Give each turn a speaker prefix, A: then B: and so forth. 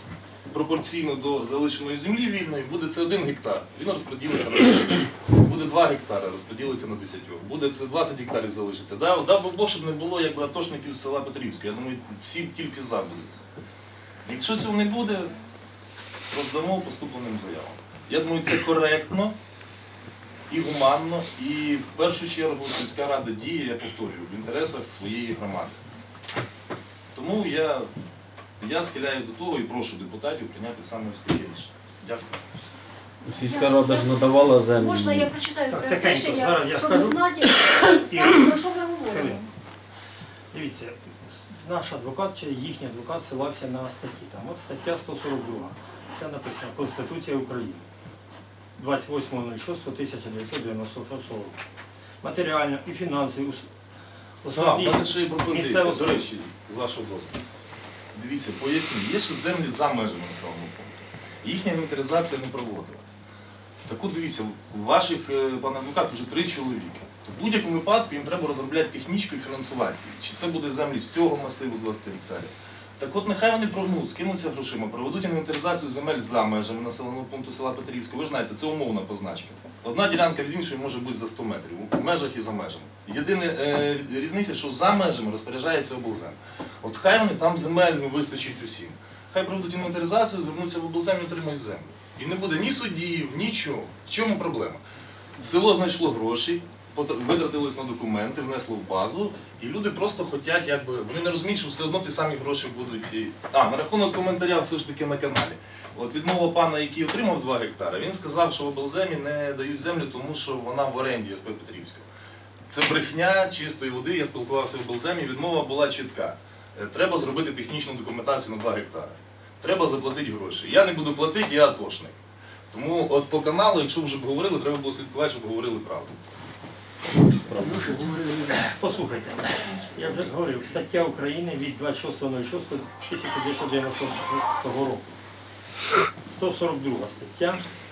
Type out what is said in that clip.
A: пропорційно до залишеної землі вільної. Буде це один гектар, він розподілиться на 10. Буде 2 гектари, розподілиться на 10. Буде це 20 гектарів залишиться. Да, дав би Бог, щоб не було якби атошників з села Петрівська. Я думаю, всі тільки за будуть. це. Якщо цього не буде, роздамо поступленим заявам. Я думаю, це коректно і гуманно, і в першу чергу сільська рада діє, я повторюю, в інтересах своєї громади. Тому я, я схиляюсь до того і прошу депутатів прийняти саме ось таке рішення. Дякую.
B: Сільська рада ж надавала землю.
C: Можна я прочитаю
D: Так,
C: проект
D: тихенько,
C: рішення,
D: зараз я
C: щоб
D: скажу.
C: знати, знати, про що ми говоримо.
D: Дивіться, наш адвокат чи їхній адвокат ссилався на статті. Там от стаття 142. Це написано Конституція України 28.06.1996 року. Матеріально і
A: Так,
D: основні
A: ще пропозиція,
D: місцевого
A: до речі, з вашого дозволу. Дивіться, поясню, є ще землі за межами населеного пункту. Їхня інвентаризація не проводилася. Так от дивіться, у ваших, е, пан адвокат, вже три чоловіки. В будь-якому випадку їм треба розробляти технічку і фінансувати. Чи це буде землі з цього масиву з 20 гектарів. Так от нехай вони прогну, скинуться грошима, проведуть інвентаризацію земель за межами населеного пункту села Петрівська. Ви ж знаєте, це умовна позначка. Одна ділянка від іншої може бути за 100 метрів, у межах і за межами. Єдина е, різниця, що за межами розпоряджається облзем. От хай вони там земель ну, вистачить усім. Хай проведуть інвентаризацію, звернуться в облзем і отримають землю. І не буде ні суддів, нічого. В чому проблема? Село знайшло гроші, витратились на документи, внесло в базу, і люди просто хочуть, якби вони не розуміють, що все одно ті самі гроші будуть. А, на рахунок коментаря все ж таки на каналі. От відмова пана, який отримав 2 гектари, він сказав, що в облземі не дають землю, тому що вона в оренді СП Петрівського. Це брехня чистої води. Я спілкувався в облземі, відмова була чітка. Е, Треба зробити технічну документацію на 2 гектари. Треба заплатити гроші. Я не буду платити, я атошник. Тому от по каналу, якщо вже б говорили, треба було слідкувати, щоб говорили правду.
D: Послухайте, я вже говорив, стаття України від 26.06.1996 року. 142 стаття.